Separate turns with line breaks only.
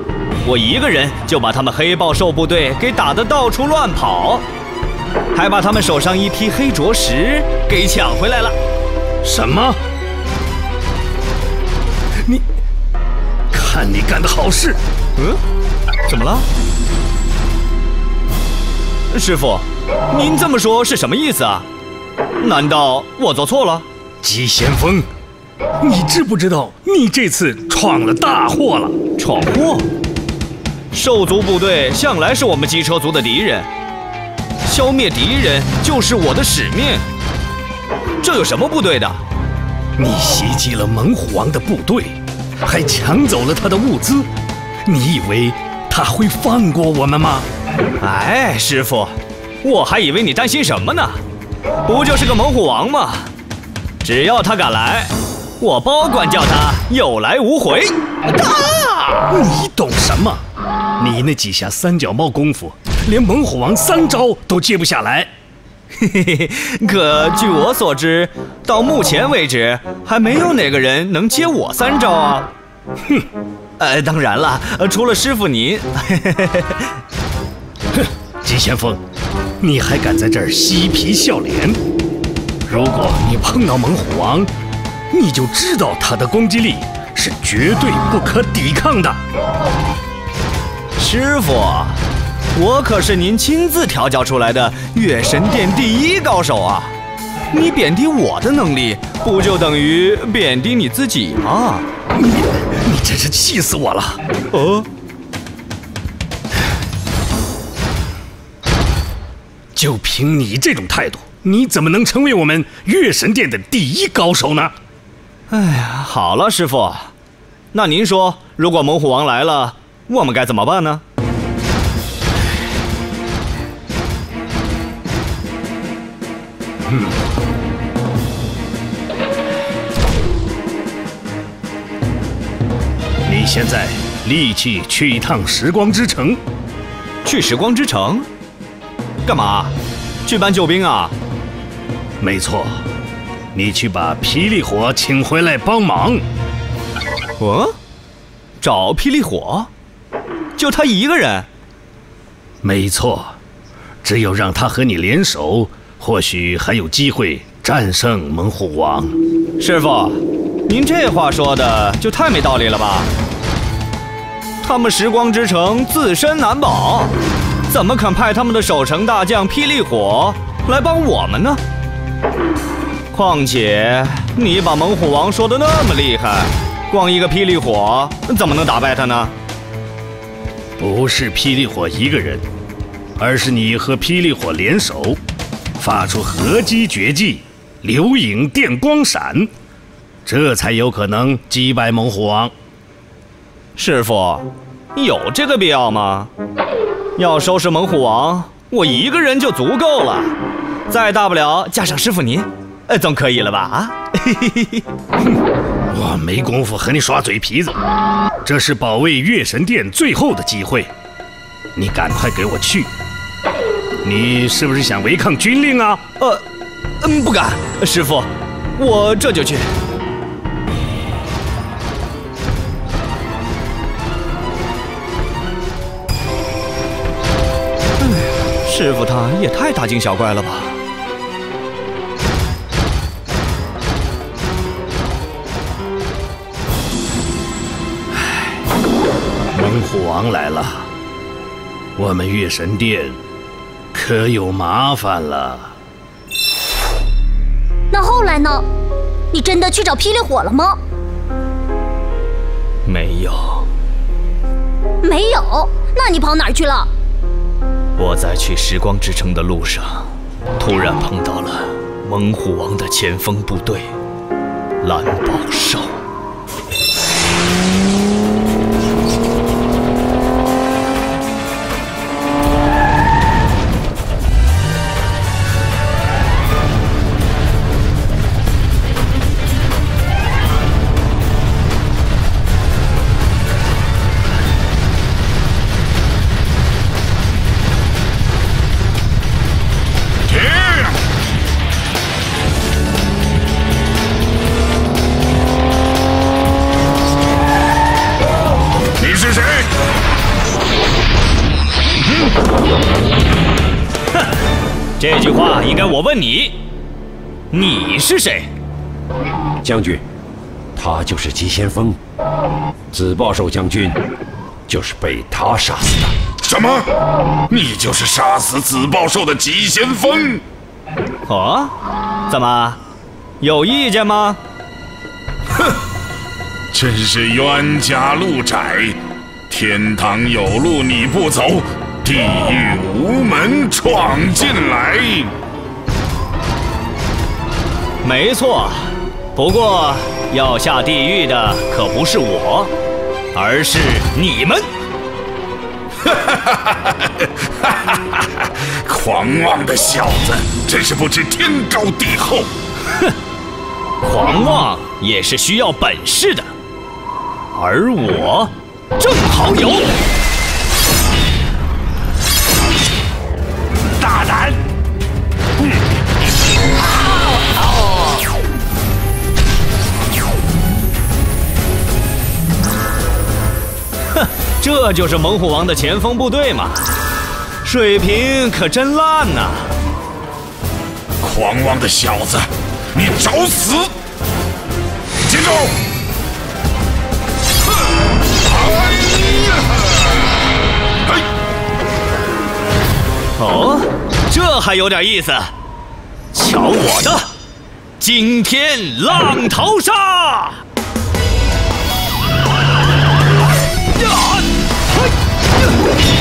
我一个人就把他们黑豹兽部队给打得到处乱跑，还把他们手上一批黑啄石给抢回来了。
什么？你看你干的好事！
嗯，怎么了？师傅，您这么说是什么意思啊？难道我做错了？
急先锋，你知不知道你这次闯了大祸了？
闯祸？兽族部队向来是我们机车族的敌人，消灭敌人就是我的使命。这有什么不对的？
你袭击了猛虎王的部队，还抢走了他的物资，你以为他会放过我们吗？
哎，师傅，我还以为你担心什么呢？不就是个猛虎王吗？只要他敢来，我包管叫他有来无回。
啊！你懂什么？你那几下三脚猫功夫，连猛虎王三招都接不下来。
嘿嘿嘿，可据我所知，到目前为止还没有哪个人能接我三招啊。
哼，
呃，当然了，除了师傅您。
哼，急先锋，你还敢在这儿嬉皮笑脸？如果你碰到猛虎王，你就知道他的攻击力是绝对不可抵抗的。
师傅，我可是您亲自调教出来的月神殿第一高手啊！你贬低我的能力，不就等于贬低你自己吗？
你你真是气死我了！
哦。
就凭你这种态度，你怎么能成为我们月神殿的第一高手呢？
哎呀，好了，师傅，那您说，如果猛虎王来了，我们该怎么办呢？
嗯，你现在立即去一趟时光之城。
去时光之城？干嘛？去搬救兵啊？
没错，你去把霹雳火请回来帮忙。
哦，找霹雳火？就他一个人？
没错，只有让他和你联手，或许还有机会战胜猛虎王。
师傅，您这话说的就太没道理了吧？他们时光之城自身难保，怎么肯派他们的守城大将霹雳火来帮我们呢？况且你把猛虎王说的那么厉害，光一个霹雳火怎么能打败他呢？
不是霹雳火一个人，而是你和霹雳火联手，发出合击绝技“流影电光闪”，这才有可能击败猛虎王。
师傅，有这个必要吗？要收拾猛虎王，我一个人就足够了，再大不了加上师傅您，呃，总可以了吧？啊，
我没工夫和你耍嘴皮子，这是保卫月神殿最后的机会，你赶快给我去！你是不是想违抗军令啊？
呃，嗯，不敢，师傅，我这就去。师傅他也太大惊小怪了吧！
猛虎王来了，我们月神殿可有麻烦了。
那后来呢？你真的去找霹雳火了吗？
没有，
没有。那你跑哪儿去了？
我在去时光之城的路上，突然碰到了猛虎王的前锋部队——蓝宝兽。这句话应该我问你，你是谁？
将军，他就是急先锋，紫豹兽将军就是被他杀死的。
什么？你就是杀死紫豹兽的急先锋？
哦，怎么，有意见吗？
哼真是冤家路窄，天堂有路你不走，地狱无门闯进来。
没错，不过要下地狱的可不是我，而是你们。
哈哈哈哈哈狂妄的小子，真是不知天高地厚。
哼狂妄也是需要本事的，而我正好有。这就是猛虎王的前锋部队吗，水平可真烂呐！
狂妄的小子，你找死！接招！
哦，这还有点意思。瞧我的惊天浪淘沙！